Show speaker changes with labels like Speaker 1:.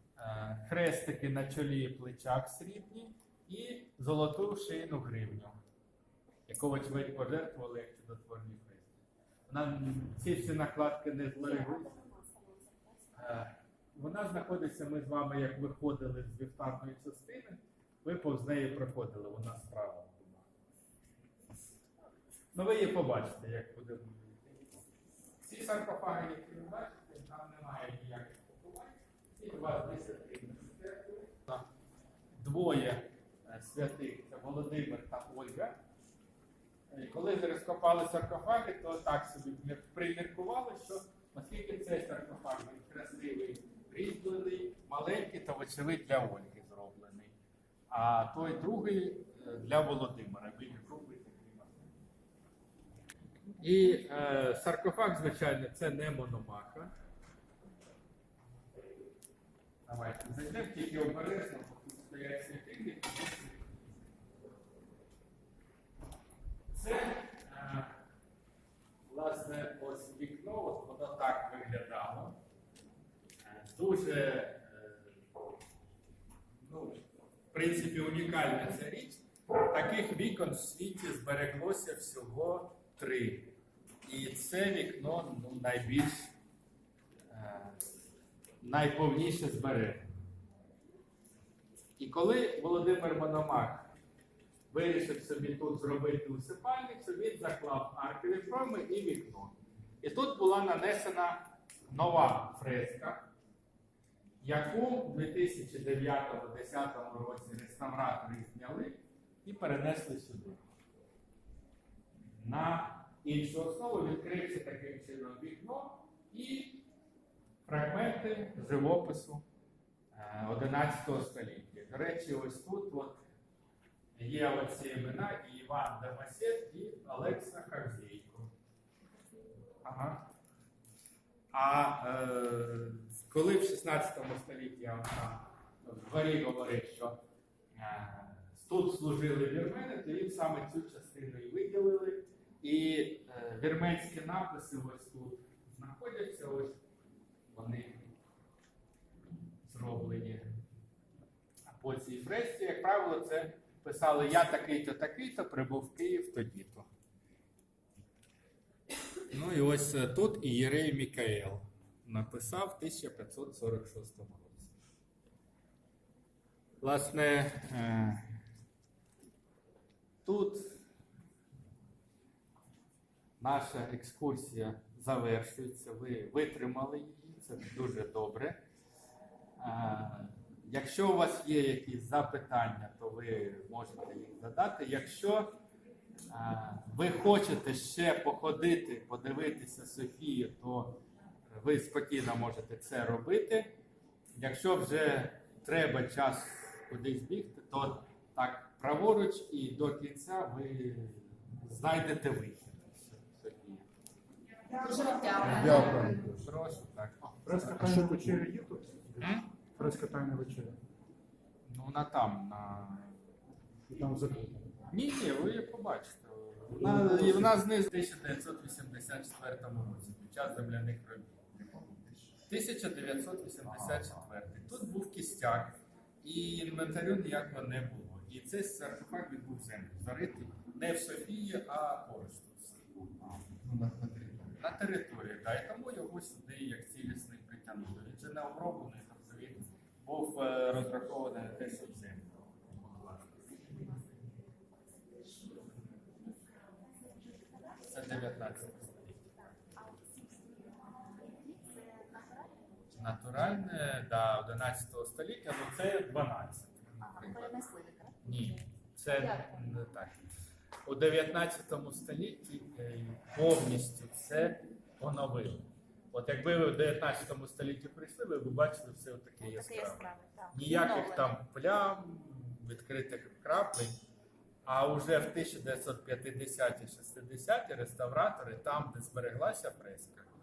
Speaker 1: е, хрестики на чолі і плечах срібні і золоту шийну гривню, яку, вочевидь, пожертвували як чудотворні хрести. Вона ці всі накладки не збереглися. Е, Вона знаходиться, ми з вами, як виходили з вівтарної частини, ви повз неї проходили, вона справа була. Ну, ви її побачите, як буде. Ці саркофаги, які ви бачите, там немає ніяких поховань. Ці два десятини церкви. Двоє святих це Володимир та Ольга. Коли розкопали саркофаги, то так собі мір- приміркували, що оскільки цей саркофаг він красивий, різьблений, маленький, то вочевидь для Ольги зроблений. А той другий е, для Володимира. Він маленький. І е, саркофаг, звичайно, це не мономаха. Давайте зайдемо тільки обережно, бо тут стоять світильники. Це, е, власне, ось вікно, от воно так виглядало. Е, Дуже, е, ну, в принципі, унікальна ця річ. Таких вікон в світі збереглося всього три. І це вікно ну, найбільш найповніше збережене. І коли Володимир Мономах вирішив собі тут зробити усипальницю, він заклав аркові форми і вікно. І тут була нанесена нова фреска, яку в 2009-2010 році реставратори зняли і перенесли сюди. На іншу основу відкрився таким чином вікно і фрагменти живопису е, 11 століття. До речі, ось тут от є оці імена і Іван Дамасет і Олекса Харзійко. Ага. А е, коли в 16 столітті я в дворі говорив, що е, тут служили вірмени, то їм саме цю частину і виділили. І е, вірменські написи ось тут знаходяться, ось вони зроблені. А по цій фресці, як правило, це писали я такий-то, такий-то, прибув в Київ тоді-то. Ну і ось е, тут Єрей Мікаел написав в 1546 році. Власне, е, тут наша екскурсія завершується. Ви витримали її, це дуже добре. Якщо у вас є якісь запитання, то ви можете їх задати. Якщо е, ви хочете ще походити, подивитися Софію, то ви спокійно можете це робити. Якщо вже треба час кудись бігти, то так праворуч і до кінця ви знайдете вихід.
Speaker 2: Дякую.
Speaker 3: Дякую.
Speaker 1: Прошу так. О,
Speaker 3: Фреска тайна вечеря є тут?
Speaker 1: М?
Speaker 3: Фреска тайна вечеря.
Speaker 1: Ну, вона там, на.
Speaker 3: І там закрита.
Speaker 1: Ні, ні, ви її побачите. Вона, і вона знизу в 1984 році, під час земляних робіт. 1984. Тут був кістяк, і інвентарю ніякого не було. І цей саркофаг він був землю заритий не в Софії, а поруч тут. На території, да, і тому його сюди як цілісний притягнули. Він же не оброблений, був е, розрахований на те, що в землю. Це 19 століття. Натуральне, да, 11 століття, ну це 12. наприклад.
Speaker 2: Перенесли?
Speaker 1: Ні, це не так. У 19 столітті е, повністю все поновили. От якби ви в 19 столітті прийшли, ви б бачили все таке
Speaker 2: Таке
Speaker 1: яскраве. Ніяких там плям, відкритих краплень. А вже в 1950-60-ті реставратори, там, де збереглася фреска,